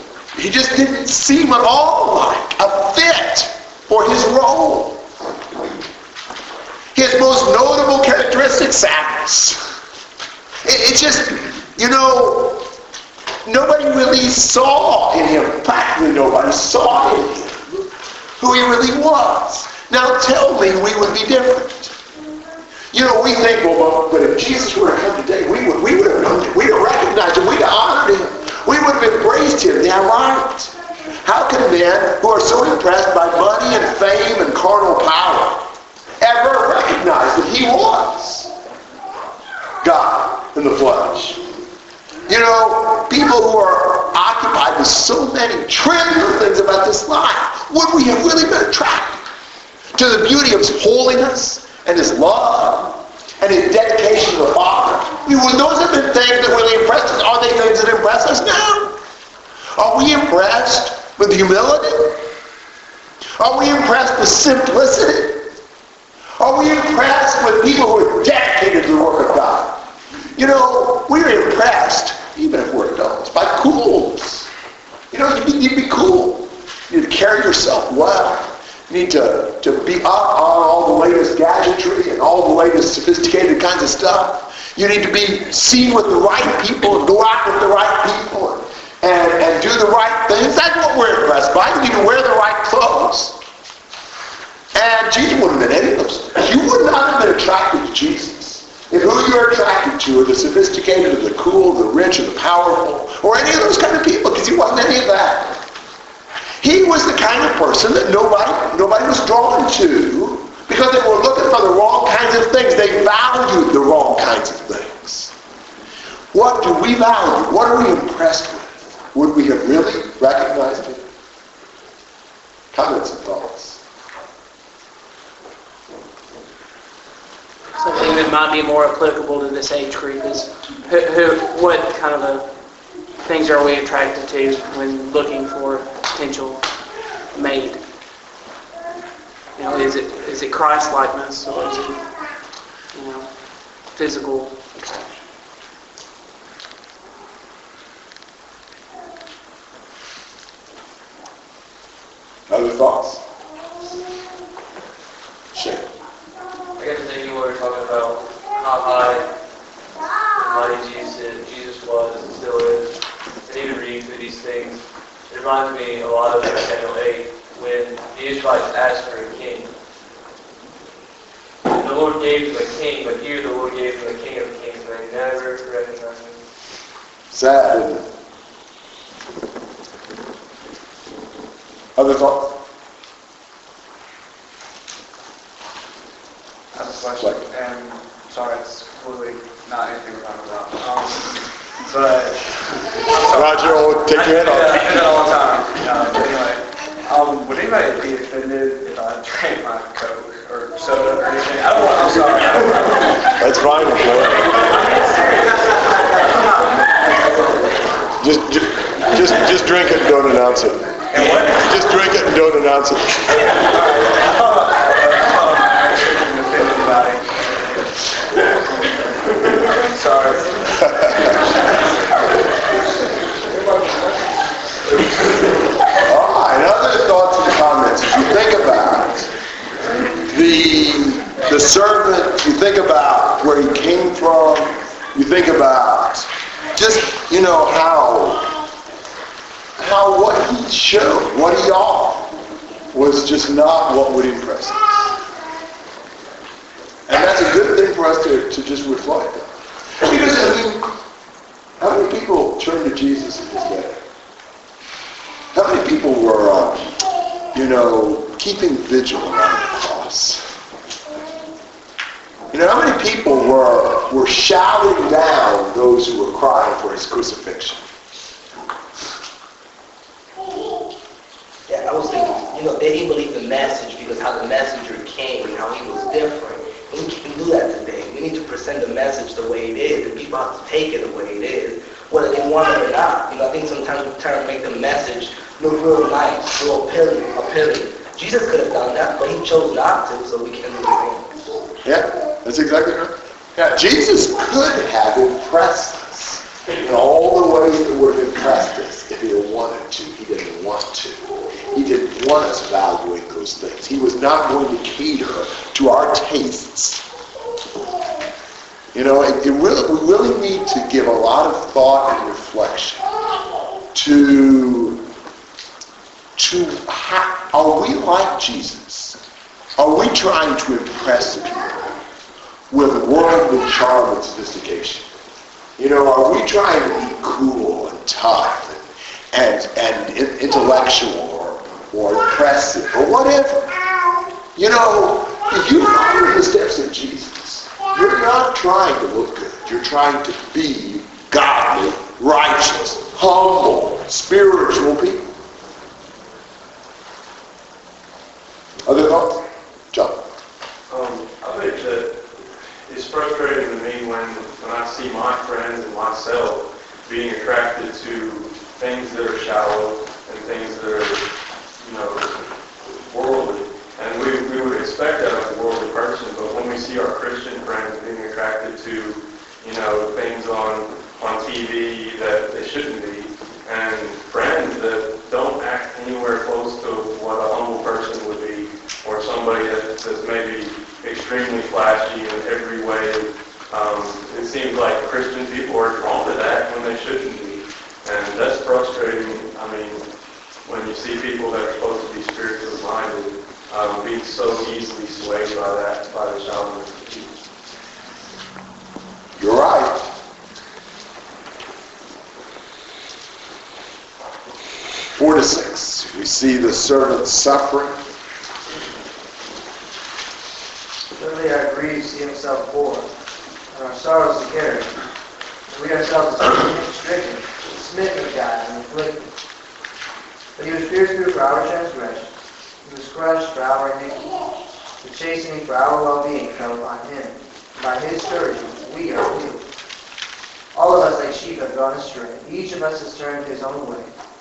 he just didn't seem at all like a fit for his role. His most notable characteristic, sadness. It, it just, you know, nobody really saw in him, practically nobody saw in him who he really was. Now tell me we would be different. You know, we think, well, but if Jesus were to come today, we would, we would have known him. We'd have recognized him. We'd have honored him. We would have embraced him. Yeah, right. How can men who are so impressed by money and fame and carnal power ever recognize that he was God in the flesh? You know, people who are occupied with so many trivial things about this life, would we have really been attracted to the beauty of his holiness and his love and his dedication to the Father? Those have been things that really impressed us. Are they things that impress us? No. Are we impressed with humility? Are we impressed with simplicity? Are we impressed with people who are dedicated to the work of God? You know, we're impressed, even if we're adults, by coolness. You know, you need to be cool. You need to carry yourself well. You need to, to be up on all the latest gadgetry and all the latest sophisticated kinds of stuff. You need to be seen with the right people and go out with the right people and, and do the right things. That's what we're impressed by. You need to wear the right clothes. And Jesus wouldn't have been any of those. You would not have been attracted to Jesus if who you're attracted to are the sophisticated or the cool, the rich or the powerful, or any of those kind of people, because he wasn't any of that. He was the kind of person that nobody, nobody was drawn to because they were looking for the wrong kinds of things. They valued the wrong kinds of things. What do we value? What are we impressed with? Would we have really recognized it? Comments and thoughts? Something that might be more applicable to this age group is who, who what kind of a, things are we attracted to when looking for potential made? You know, is it is it Christ likeness or is it you know physical attraction? Other thoughts? Shane. I guess thinking what we were talking about how high, how mighty Jesus, Jesus was and still is, and even reading through these things, it reminds me a lot of Daniel 8 when the Israelites asked for a king. And the Lord gave them a king, but here the Lord gave them a king of kings, and they never recognized him. Sad, isn't it? Other thoughts? I have a question, and sorry, it's completely not anything we're talking about. Um, but Roger, will take your head I off. do that all the time. Uh, but anyway, um, would anybody be offended if I drank my Coke or soda or anything? I don't want. I'm sorry. That's fine, Joe. Just, ju- just, just drink it and don't announce it. And what? Just drink it and don't announce it. I shouldn't offend anybody. Sorry. All right, other thoughts and comments. As you think about the, the servant, you think about where he came from, you think about just, you know, how, how what he showed, what he offered, was just not what would impress us. And that's a good thing for us to, to just reflect on. Because, I mean, how many people turned to Jesus in his day? How many people were, uh, you know, keeping vigil on the cross? You know, how many people were, were shouting down those who were crying for his crucifixion? Yeah, I was thinking, you know, they didn't believe the message because how the messenger came and how he was different. And we can do that today. We need to present the message the way it is, and people have to take it the way it is, whether they want it or not. You know, I think sometimes we try to make the message look real nice, real appealing, appealing. Jesus could have done that, but he chose not to, so we can't do same. Yeah, that's exactly right. Yeah, Jesus could have impressed us in all the ways that would have impressed us if he had wanted to. He didn't want to. He didn't want us valuing those things. He was not going to cater to our tastes. You know, it, it really, we really need to give a lot of thought and reflection to to how, are we like Jesus? Are we trying to impress people with worldly charm and sophistication? You know, are we trying to be cool and tough and, and, and intellectual or, or impressive or whatever? You know, if you follow the steps of Jesus, you're not trying to look good. You're trying to be godly, righteous, humble, spiritual people. Other thoughts? John. Um, I think that it's frustrating to me when, when I see my friends and myself being attracted to things that are shallow and things that are, you know, worldly. And we, we would expect that of a worldly person, but when we see our Christian friends being attracted to, you know, things on, on TV that they shouldn't be, and friends that don't act anywhere close to what a humble person would be, or somebody that, that's maybe extremely flashy in every way. Um, it seems like Christian people are drawn to that when they shouldn't be. And that's frustrating, I mean, when you see people that are supposed to be spiritually minded um, being so easily swayed by that, by the shallowness of people. You're right. Four to six, we see the servant suffering. Surely our griefs he himself bore, and our sorrows carried. And we ourselves are stricken, smitten of God, and afflicted. But he was pierced through for our transgressions. He was crushed for our iniquity. The chastening for our well-being fell upon him. And by his scourging we are healed. All of us like sheep have gone astray. Each of us has turned his own way.